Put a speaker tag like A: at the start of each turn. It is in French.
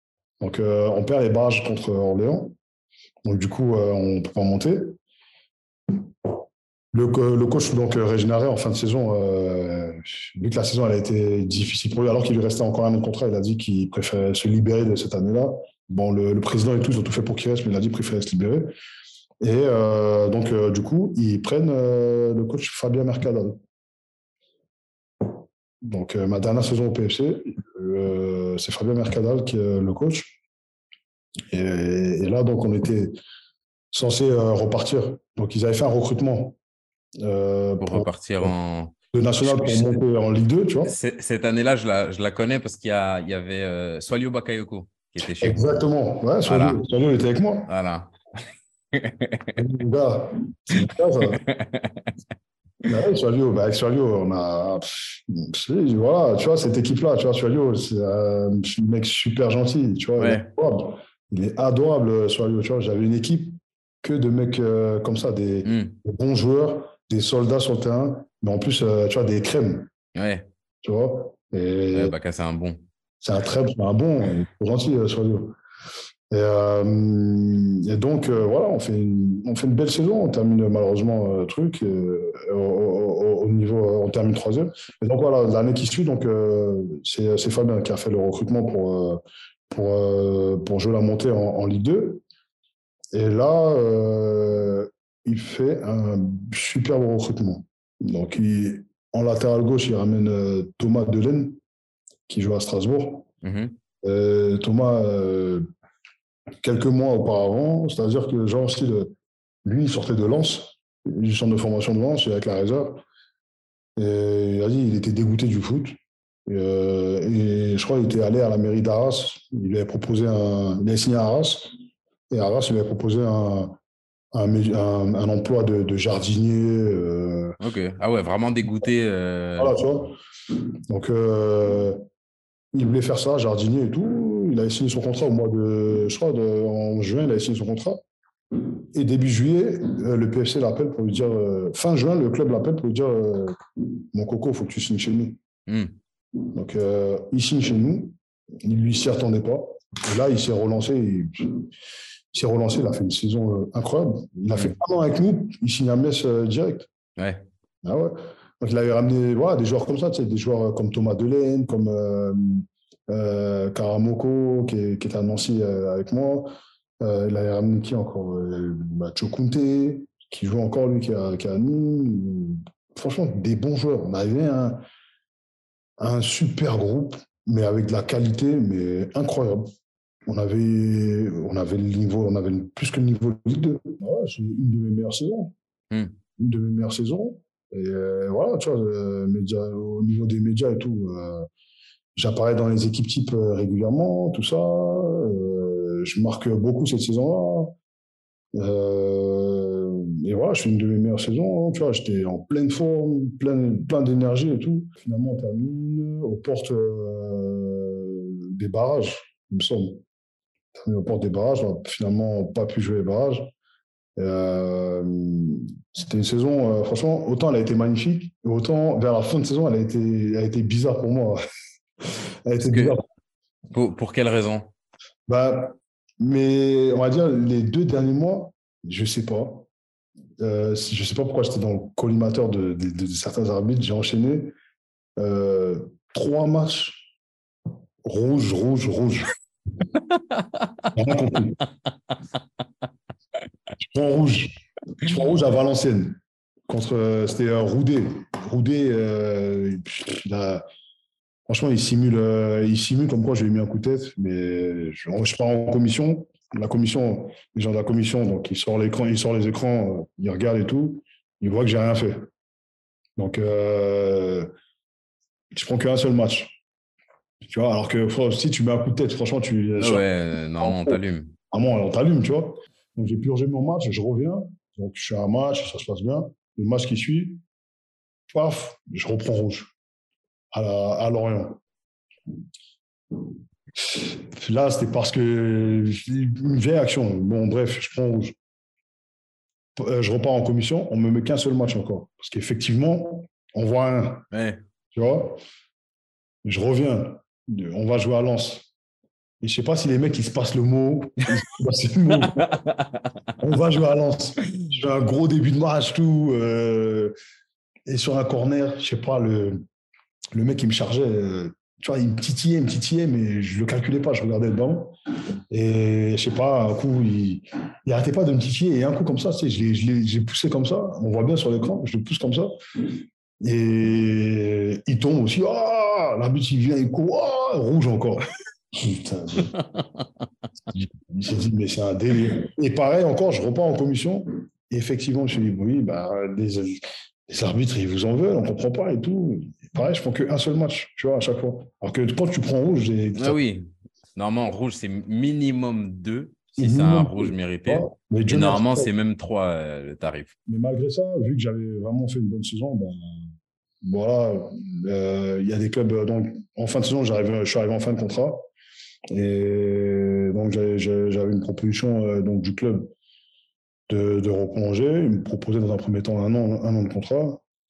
A: Donc euh, on perd les barrages contre Orléans. Donc du coup, on ne peut pas monter. Le, coach donc euh, Régionaré en fin de saison, euh, vu que la saison elle a été difficile pour lui, alors qu'il lui restait encore un contrat, il a dit qu'il préférait se libérer de cette année-là. Bon, le, président et tout, ont tout fait pour qu'il reste, mais il a dit qu'il préférait se libérer. Et euh, donc, du coup, ils prennent le coach Fabien Mercadal. Donc, ma dernière saison au PFC, c'est Fabien Mercadal qui est le coach. Et, et, là, donc, on était censé repartir. Donc, ils avaient fait un recrutement
B: euh, pour, repartir en.
A: Le national pour monter en Ligue 2, tu vois.
B: Cette année-là, je la, je la connais parce qu'il y, a, il y avait euh, Bakayoko qui était chez
A: Exactement. Ouais, voilà. était avec moi.
B: Voilà.
A: gars, c'est ça. Ouais, Swalio, bah avec Swalio, on a. voilà, tu vois, cette équipe-là, tu vois, Swalio, c'est un mec super gentil, tu vois.
B: Ouais.
A: Il est adorable, Swalio, tu vois. J'avais une équipe que de mecs euh, comme ça, des, hmm. des, bons joueurs des soldats sur le terrain, mais en plus, euh, tu vois, des crèmes.
B: Ouais.
A: Tu vois
B: et ouais, bah, c'est un bon.
A: C'est un très un bon, gentil, euh, sur et, euh, et, donc, voilà, on fait, une, on fait une belle saison. On termine malheureusement truc. Au, niveau, on termine troisième. Et donc, voilà, l'année qui suit, donc, c'est Fabien qui a fait le recrutement pour, pour, pour jouer la montée en, en Ligue 2. Et là, il fait un superbe recrutement. Donc, il, en latéral gauche, il ramène euh, Thomas Delaine, qui joue à Strasbourg.
B: Mhm.
A: Euh, Thomas, euh, quelques mois auparavant, c'est-à-dire que, genre, aussi, lui, il sortait de Lens, du centre de formation de Lens, avec la réserve. Et il a dit il était dégoûté du foot. Et, et je crois qu'il était allé à la mairie d'Arras. Il lui avait proposé un. Il avait signé à Arras. Et Arras lui avait proposé un, un, un, emploi de, de jardinier. Euh,
B: ok. Ah ouais, vraiment dégoûté. Euh...
A: Voilà, tu vois. Donc, euh, il voulait faire ça, jardinier et tout. Il a signé son contrat au mois de. Je crois, de, en juin, il a signé son contrat. Et début juillet, le PFC l'appelle pour lui dire. Euh, fin juin, le club l'appelle pour lui dire Mon coco, il faut que tu signes chez nous. Mm. Donc, il signe chez nous. Il lui s'y attendait pas. Et là, il s'est relancé. Il s'est relancé, il a fait une saison euh, incroyable. Il a fait un an avec nous, il signe à Metz euh, direct.
B: Ouais.
A: Ah ouais. Donc il avait ramené voilà, des joueurs comme ça, des joueurs euh, comme Thomas Delaine, comme euh, Karamoko, qui, est, qui était à Nancy avec moi. il avait ramené qui encore bah, Chokunte, qui joue encore lui, qui a, qui a Nîmes. Franchement, des bons joueurs. On avait un, un super groupe, mais avec de la qualité, mais incroyable on avait, on avait le niveau, on avait plus que le niveau de Ligue 2. c'est une de mes meilleures saisons. Hmm. Une de mes meilleures saisons. Et euh, voilà, tu vois, euh, au niveau des médias et tout, euh, j'apparais dans les équipes types régulièrement, tout ça. je marque beaucoup cette saison-là. et voilà, je fais une de mes meilleures saisons. Hein, tu vois, j'étais en pleine forme, plein, plein d'énergie et tout. Finalement, on termine aux portes des barrages, il me semble au porte des barrages. On n'a finalement pas pu jouer les barrages. Euh, c'était une saison, euh, franchement, autant elle a été magnifique, autant vers la fin de saison, elle a été, elle a été bizarre pour moi.
B: elle a été bizarre. Pour, pour, quelle raison?
A: Bah, Mais on va dire les deux derniers mois, je ne sais pas. Euh, je ne sais pas pourquoi j'étais dans le collimateur de, de, de, certains arbitres. J'ai enchaîné euh, trois matchs rouge, rouge, rouge. Je prends rouge. Je prends rouge à Valenciennes. Contre, euh, c'était euh, Roudet. Roudet, euh, franchement, il simule, il simule comme quoi je lui ai mis un coup de tête, mais je, je pars en commission. La commission, les gens de la commission, donc il sort l'écran, il sort les écrans, il regarde et tout, il voit que j'ai rien fait. Donc, je prends qu'un seul match. Tu vois, alors que si tu mets un coup de tête, franchement, tu.
B: Ah ouais, normalement, on t'allume.
A: Ah bon, on t'allume, tu vois. Donc, j'ai purgé mon match, je reviens. Donc, je fais un match, ça se passe bien. Le match qui suit, paf, je reprends rouge à, à Lorient. Là, c'était parce que une vieille action. Bon, bref, je prends rouge. Euh, je repars en commission, on me met qu'un seul match encore. Parce qu'effectivement, on voit un.
B: Ouais.
A: Tu vois Je reviens on va jouer à Lens. Et je sais pas si les mecs, ils se passent le mot. on va jouer à Lens. Je fais un gros début de match, tout. Euh, et sur un corner, je sais pas, le, le mec, qui me chargeait. Euh, tu vois, il me titillait, il me titillait, mais je le calculais pas, je regardais le ballon. Et je sais pas, un coup, il, il arrêtait pas de me titiller. Et un coup, comme ça, tu sais, je l'ai poussé comme ça. On voit bien sur l'écran, je le pousse comme ça. Et il tombe aussi. Ah, l'arbitre, il vient, il court. Ah, rouge encore. Putain. il s'est dit, mais c'est un délire. Et pareil, encore, je repars en commission. Et effectivement, je me suis dit, oui, bah, les, les, arbitres, ils vous en veulent, on ne comprend pas et tout. Et pareil, je prends qu'un seul match, tu vois, à chaque fois. Alors que quand tu prends rouge,
B: Ah oui. Normalement, rouge, c'est minimum deux si c'est un rouge mérité. mais et normalement, c'est même trois euh, le tarif.
A: Mais malgré ça, vu que j'avais vraiment fait une bonne saison, ben, voilà, euh, il y a des clubs. Euh, donc, en fin de saison, je suis arrivé en fin de contrat. Et donc, j'avais une proposition euh, donc, du club de, de replonger. Il me proposait dans un premier temps un an, un an de contrat.